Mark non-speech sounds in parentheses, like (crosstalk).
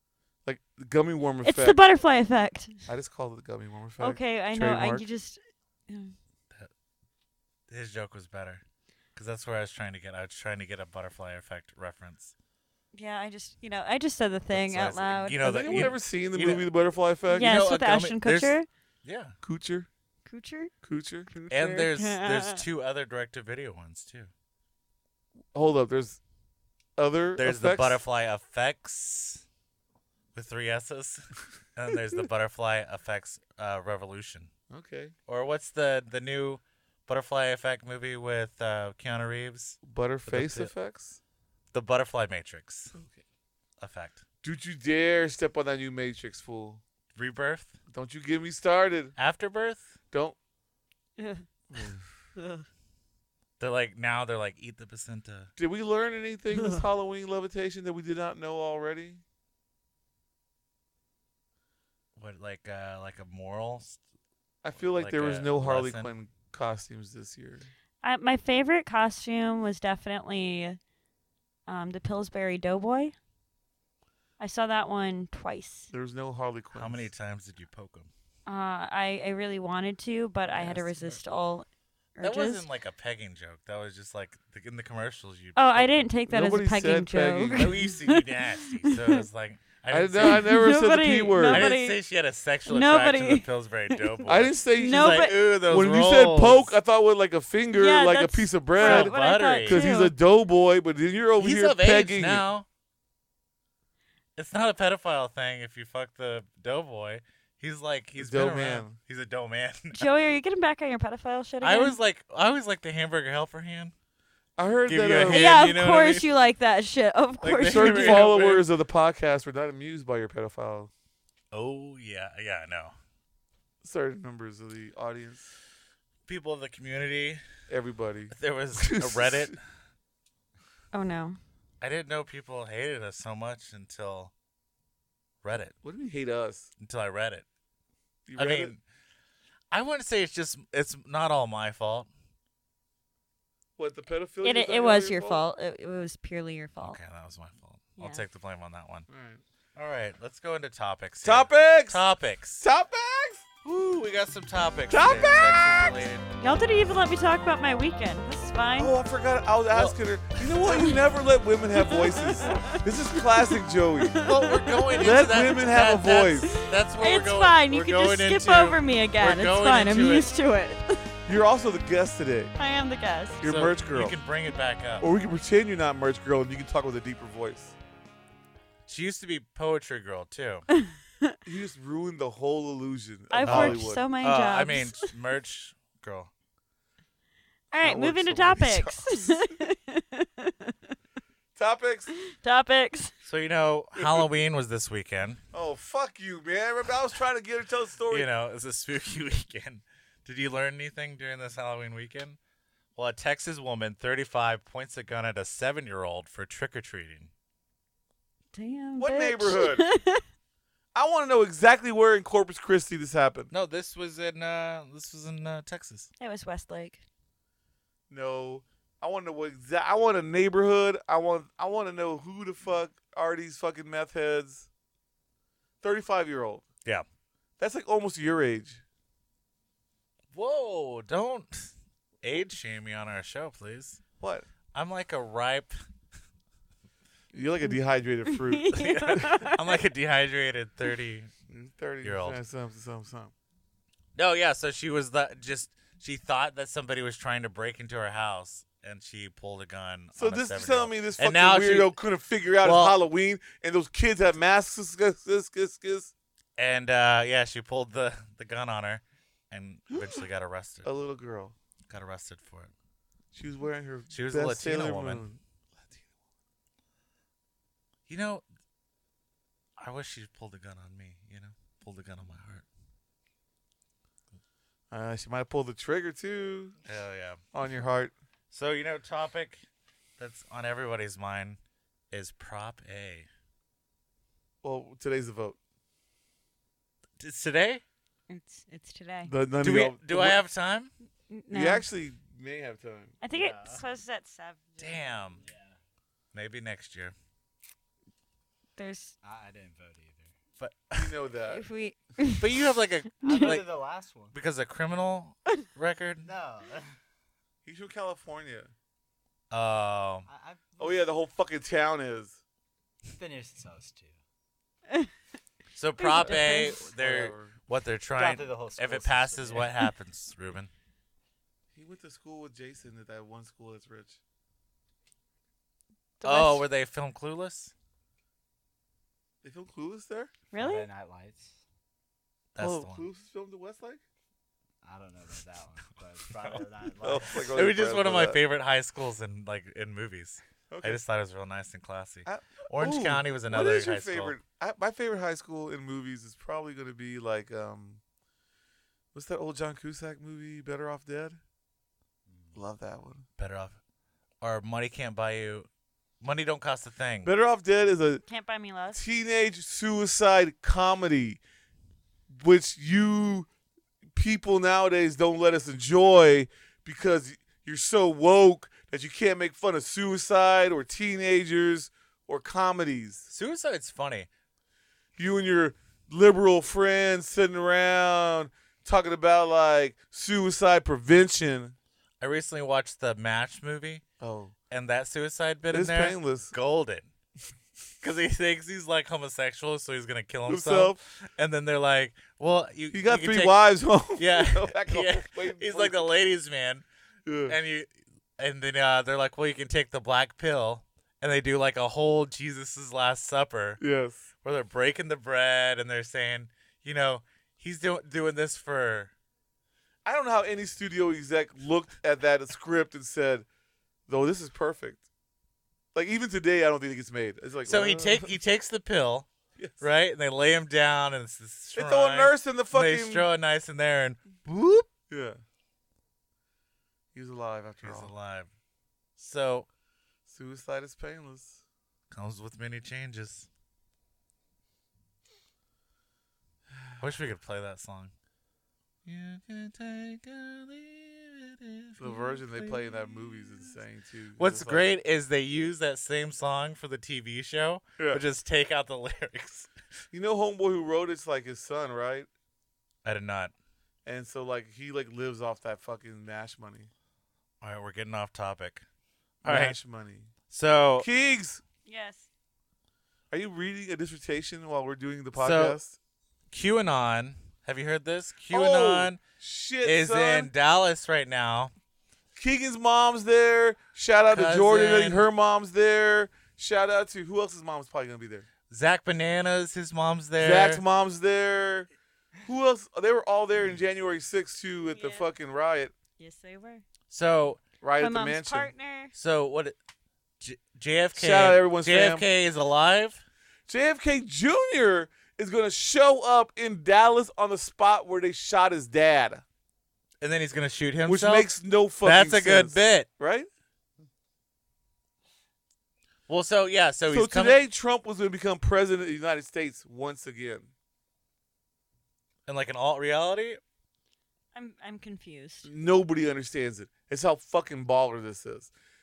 like the gummy worm It's effect? the butterfly effect. I just called it the gummy worm effect. Okay, I know. I, Trademark. you just His joke was better, because that's where I was trying to get. I was trying to get a butterfly effect reference. yeah, I just you know, I just said the thing That's out what I loud. was- You know Has that. anyone You, ever seen the you know- movie The Butterfly Effect? yes, know, a with gummy- Ashton there's- Kutcher. yeah. Coocher, Kutcher. Coocher. (laughs) And there's there's two other direct to video ones too. Hold up, there's other. There's the effects? butterfly effects with three S's, (laughs) and then there's the butterfly effects uh, revolution. Okay, Or what's the the new butterfly effect movie with uh, Keanu Reeves? butterface the- effects. The butterfly matrix Okay. effect. Don't you dare step on that new Matrix, fool! Rebirth, Don't you get me started. afterbirth. Don't. They're like now they're like eat the placenta. Did we learn anything (laughs) this Halloween levitation that we did not know already? What like uh like a moral s- I feel like, Like there was a no Harley lesson? Quinn costumes this year. I, my favorite costume was definitely um, the Pillsbury Doughboy. I saw that one twice. There was no Harley Quinn. How many times did you poke him? Uh, I, I really wanted to, but I had to Yes, but- resist all urges. That wasn't like a pegging joke. That was just like the, in the commercials. You. oh, I didn't take that Nobody as a said pegging pegging. joke. I used to (laughs) be nasty, so it's like I I, didn't, did- say, I never said the Nobody- p word. (laughs) I didn't nobody- say she had a sexual attraction nobody- (laughs) to Pillsbury Doughboy. I didn't say She's No, like, but- ooh, those when you rolls. said poke, I thought with like a finger, Yeah, like a that's piece of what- bread, Right, what I thought, Buttery. because he's too. a doughboy. But then you're over he's here of pegging age it. now. It's not a pedophile thing if you fuck the doughboy. He's like he's Dough been around. man. He's a dough man. Joey, are you getting back on your pedophile shit again? I was like I was like the hamburger helper hand. I heard Give that you a uh, hand. yeah, you of know what I course mean? you like that shit. Of Like, course they- (laughs) you certain do. Hamburger. followers of the podcast were not amused by your pedophile Oh yeah, yeah, I know. Certain members of the audience, People of the community. everybody. (laughs) There was (laughs) a Reddit. Oh no. I didn't know people hated us so much until Reddit. What do you hate us? Until I read it. You I read mean, it? I wouldn't say it's just. It's not all my fault. what the pedophilia? It is not it all was your fault. It, it was purely your fault. Okay, that was my fault. Yeah. I'll take the blame on that one. All right. Oh. All right, let's go into topics. here. Topics. Topics. Topics. Woo, we got some topics. Topics! Topics. Y'all didn't even let me talk about my weekend. This is fine. Oh, I forgot. I was asking her. You know what? You never let women have (laughs) voices. this is classic, Joey. Well, we're going into Let that- women have that- a That's, that's what it's we're going. fine. You we're can going just skip into- over me again. It's we're going fine. I'm into it. used to it. (laughs) You're also the guest today. I am the guest. You're so merch girl, You can bring it back up. or we can pretend you're not merch girl, and you can talk with a deeper voice. She used to be poetry girl too. You just ruined the whole illusion. Of I've Hollywood. worked so Uh, many jobs. I mean, merch girl. all I've worked right, moving to so many topics. (laughs) Topics. (laughs) topics. So you know, Halloween was this weekend. Oh fuck you, man! Remember, I was trying to get her to tell the story. You know, it's a spooky (laughs) weekend. Did you learn anything during this Halloween weekend? Well, a Texas woman, 35, points a gun at a seven-year-old for trick or treating. Damn. What bitch. (laughs) neighborhood? I want to know exactly where in Corpus Christi this happened. No, this was in uh, this was in uh, Texas. it was (laughs) Westlake. No, I want to know what exa- I want a neighborhood. I want. I want to know who the fuck are these fucking meth heads. Thirty-five year old. Yeah. That's like almost your age. Whoa! Don't age shame me on our show, please. What? I'm like a ripe. You're like a dehydrated fruit. (laughs) I'm like a dehydrated 30 Thirty Year old. Something, something, something. No, yeah. So she was the, just she thought that somebody was trying to break into her house, and she pulled a gun. So on a this is 7-year-old. telling me this fucking And now she- weirdo couldn't figure out Well- it's Halloween and those kids have masks. Skis, skis, skis, skis. And uh, yeah, she pulled the the gun on her, and eventually got (gasps) arrested. A little girl. Got arrested for it. She was wearing her. She was a best Latina Sailor woman. Moon. You know, I wish she pulled a gun on me. You know, pulled a gun on my heart. Uh, she might pull the trigger too Hell yeah. on your heart. So you know, topic that's on everybody's mind is Prop A. Well, today's the vote. T- today? It's it's today. The- none Do of we? y'all- Do I have time? No. You actually may have time. I think it closes at seven. Damn. Maybe next year. There's I, I didn't vote either. But You know that. (laughs) if we but you have like a I voted like the last one. because a criminal record. No. (laughs) He's from California. Oh, I, I Oh yeah, the whole fucking town is. finished those two. so Prop A, difference. they're Whatever. what they're trying. through the whole if school it system, passes, yeah. what happens, (laughs) Ruben? He went to school with Jason at that one school that's rich. the oh, West- were they film clueless? They filmed Clueless there. really Saturday Night Lights. That's oh, the one. Clueless was filmed at Westlake. I don't know about that one, (laughs) but Friday Night Oh, Lights. my God. It was just Friends one with of my that. favorite high schools in like in movies. Okay. I just thought it was real nice and classy. I- Orange Ooh, County was another What is your high school. favorite? I, my favorite high school in movies is probably going to be like um, what's that old John Cusack movie? Better Off Dead. Love that one. Better off, or money can't buy you. Money don't cost a thing. Better Off Dead is a can't buy me love. teenage suicide comedy, which you people nowadays don't let us enjoy because you're so woke that you can't make fun of suicide or teenagers or comedies. Suicide's funny. You and your liberal friends sitting around talking about like suicide prevention. I recently watched the Match movie, Oh, and that suicide bit it's in there, painless. (laughs) golden. Because he thinks he's like homosexual, so he's gonna kill himself. Himself, And then they're like, "Well, you he got you can three take- wives home. (laughs) Yeah, (laughs) Go back home. yeah. Wait, He's wait. like the ladies' man, Yeah. and you, and then uh, they're like, "Well, you can take the black pill." And they do like a whole Jesus's Last Supper yes. where they're breaking the bread and they're saying, you know, he's doing doing this for I don't know how any studio exec looked at that script and said, "Though this is perfect." Like even today, I don't think it gets made. It's like So he uh, take he takes the pill. (laughs) Yes. right? And they lay him down, and it's this They shrine. throw a nurse in the and They fucking. throw a nice in there, and Whoop. Yeah. He was alive after he's all. alive. So Suicide is painless. comes with many changes. (sighs) Wish we could play that song. You can take or leave it if The you version they play in that please. movie is insane too. What's It's like- great is they use that same song for the TV show, Yeah. but just take out the (laughs) lyrics. You know, homeboy who wrote it's like his son, right? I did not. And so like he like lives off that fucking Nash money. All right, we're getting off topic. All right. Nash money. So Keegs, Yes. are you reading a dissertation while we're doing the So, podcast? QAnon, have you heard this? Oh, QAnon Shit, is son. in Dallas right now. Keegan's mom's there. Shout out to Jordan. Cousin. Her mom's there. Shout out to who else's mom's probably gonna be there. Zach Bananas, his mom's there. Zach's mom's there. Who else? They were all there in Mm. January 6th too at the Yeah. fucking riot, Yes, they were. so riot My at the mom's mansion. partner. so what? it- J- JFK. Shout out everyone's JFK is alive. JFK Jr. is gonna show up in Dallas on the spot where they shot his dad, And then he's gonna shoot himself. which makes no fucking. that's a good sense, bit. right? Well, so yeah, so, So, he's coming, today Trump was gonna become president of the United States once again. in like an alt reality. I'm I'm confused. Nobody understands it. It's how fucking baller this is.